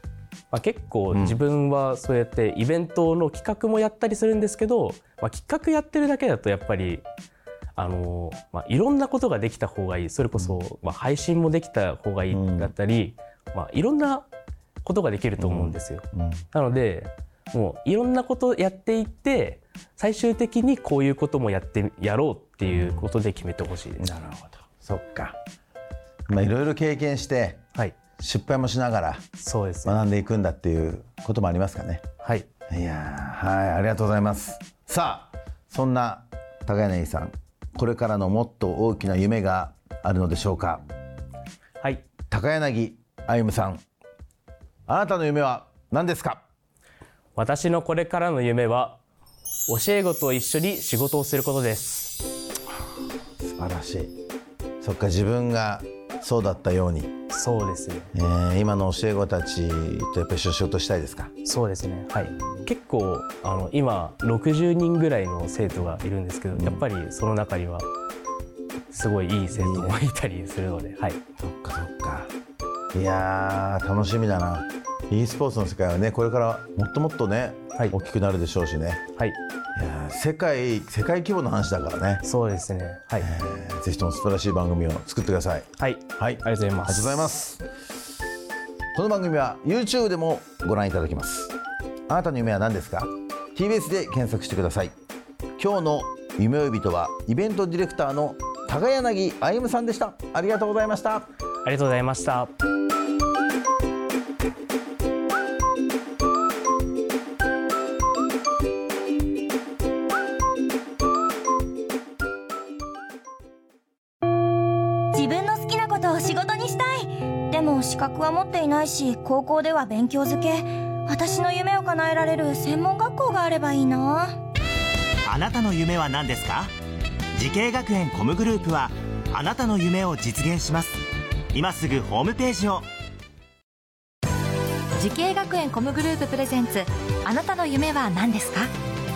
まあ、結構自分はそうやってイベントの企画もやったりするんですけど、まあ、企画やってるだけだとやっぱりあの、まあ、いろんなことができた方がいいそれこそ、まあ、配信もできた方がいいだったり、まあ、いろんなことができると思うんですよ。うんなのでもういろんなことやっていって最終的にこういうこともやってやろうっていうことで決めてほしいです。なるほどそっかまあいろいろ経験してはい、失敗もしながらそうですね。学んでいくんだっていうこともありますかねはい、いやーはいありがとうございますさあそんな高柳さんこれからのもっと大きな夢があるのでしょうかはい、高柳歩夢さんあなたの夢は何ですか私のこれからの夢は教え子と一緒に仕事をすることです素晴らしいそっか自分がそうだったように、そうですねえー今の教え子たちとやっぱり一緒に仕事したいですかそうですねはい結構あの今60人ぐらいの生徒がいるんですけど、やっぱりその中にはすごいいい生徒もいたりするので、はいそっかそっかいやー楽しみだな e スポーツの世界はねこれからもっともっとね、はい大きくなるでしょうしねはいいやー世界世界規模の話だからね、そうですねはい、えーぜひとも素晴らしい番組を作ってくださいはいはいありがありがとうございますとうございますこの番組は YouTube でもご覧いただけますあなたの夢は何ですか TBS で検索してください今日の夢追い人はイベントディレクターの高柳歩さんでしたありがとうございましたありがとうございました自分の好きなことを仕事にしたいでも資格は持っていないし高校では勉強づけ私の夢を叶えられる専門学校があればいいなあなたの夢は何ですか時系学園コムグループはあなたの夢を実現します今すぐホームページを時系学園コムグループプレゼンツあなたの夢は何ですか